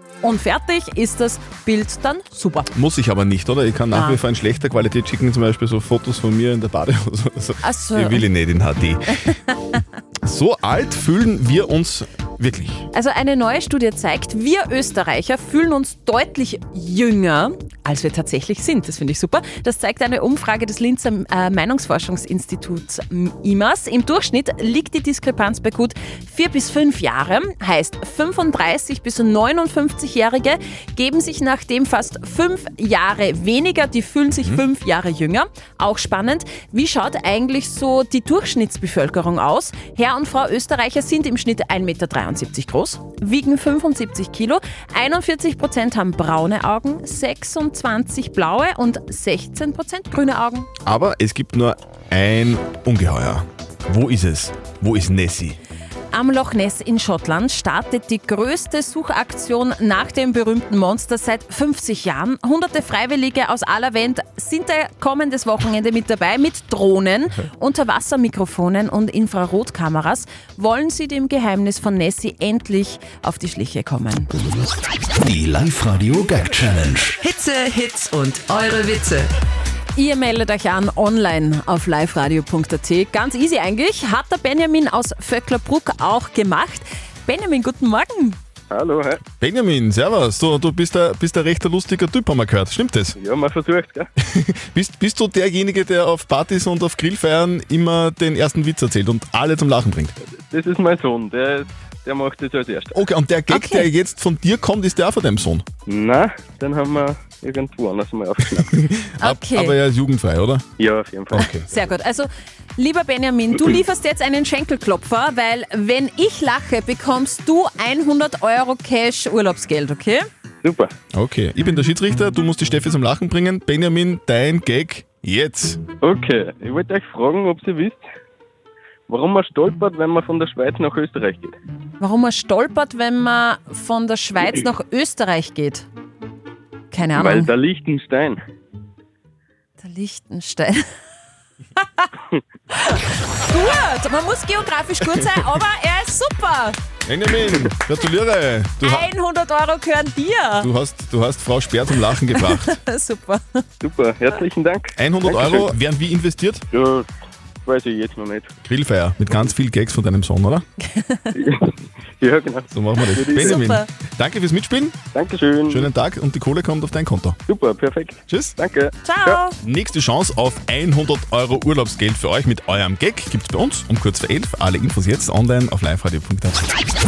Und fertig ist das Bild dann super. Muss ich aber nicht, oder? Ich kann nach Ah. wie vor in schlechter Qualität schicken, zum Beispiel so Fotos von mir in der Badehose oder so. Ach so. Ich will ihn nicht in HD. so alt fühlen wir uns wirklich. Also eine neue Studie zeigt, wir Österreicher fühlen uns deutlich jünger, als wir tatsächlich sind. Das finde ich super. Das zeigt eine Umfrage des Linzer äh, Meinungsforschungsinstituts m, IMAS. Im Durchschnitt liegt die Diskrepanz bei gut vier bis fünf Jahren. Heißt, 35 bis 59-Jährige geben sich nachdem fast fünf Jahre weniger, die fühlen sich fünf Jahre jünger. Auch spannend, wie schaut eigentlich so die Durchschnittsbevölkerung aus? Herr und Frau Österreicher sind im Schnitt 1,73 Meter groß, wiegen 75 Kilo, 41 Prozent haben braune Augen, 26 blaue und 16 Prozent grüne Augen. Aber es gibt nur ein Ungeheuer. Wo ist es? Wo ist Nessie? Am Loch Ness in Schottland startet die größte Suchaktion nach dem berühmten Monster seit 50 Jahren. Hunderte Freiwillige aus aller Welt sind da kommendes Wochenende mit dabei. Mit Drohnen, Unterwassermikrofonen und Infrarotkameras wollen sie dem Geheimnis von Nessie endlich auf die Schliche kommen. Die Live-Radio Gag Challenge. Hitze, Hits und eure Witze. Ihr meldet euch an online auf liveradio.at. Ganz easy eigentlich. Hat der Benjamin aus Vöcklerbruck auch gemacht. Benjamin, guten Morgen. Hallo, hi. Benjamin, servus. Du, du bist, ein, bist ein rechter lustiger Typ, haben wir gehört. Stimmt das? Ja, mal versucht, gell? Bist, bist du derjenige, der auf Partys und auf Grillfeiern immer den ersten Witz erzählt und alle zum Lachen bringt? Das ist mein Sohn, der, der macht das als erstes. Okay, und der Gag, der jetzt von dir kommt, ist der auch von deinem Sohn? Nein, den haben wir irgendwo anders mal aufgeschnappt. Okay. Aber er ist jugendfrei, oder? Ja, auf jeden Fall. Okay. Sehr gut. Also, lieber Benjamin, du lieferst jetzt einen Schenkelklopfer, weil wenn ich lache, bekommst du 100 Euro Cash Urlaubsgeld, okay? Super. Okay, ich bin der Schiedsrichter, du musst die Steffi zum Lachen bringen. Benjamin, dein Gag jetzt. Okay, ich wollte euch fragen, ob ihr wisst, warum man stolpert, wenn man von der Schweiz nach Österreich geht. Warum man stolpert, wenn man von der Schweiz nach Österreich geht? Keine Ahnung. Weil da liegt ein Stein. Der Liechtenstein. gut, man muss geografisch gut sein, aber er ist super. Benjamin, gratuliere. Du, ha 100 Euro gehören dir. du, hast, du hast Frau Speer zum Lachen gebracht. super. Super, herzlichen Dank. 100 Dankeschön. Euro werden wie investiert? Ja, weiß ich jetzt noch nicht. Grillfeier mit ganz viel Gags von deinem Sohn, oder? Ja, genau. So machen wir das. Super. Benjamin, danke fürs Mitspielen. Dankeschön. Schönen Tag und die Kohle kommt auf dein Konto. Super, perfekt. Tschüss. Danke. Ciao. Nächste Chance auf 100 Euro Urlaubsgeld für euch mit eurem Gag gibt's bei uns um kurz vor 11. Alle Infos jetzt online auf liveradio.at.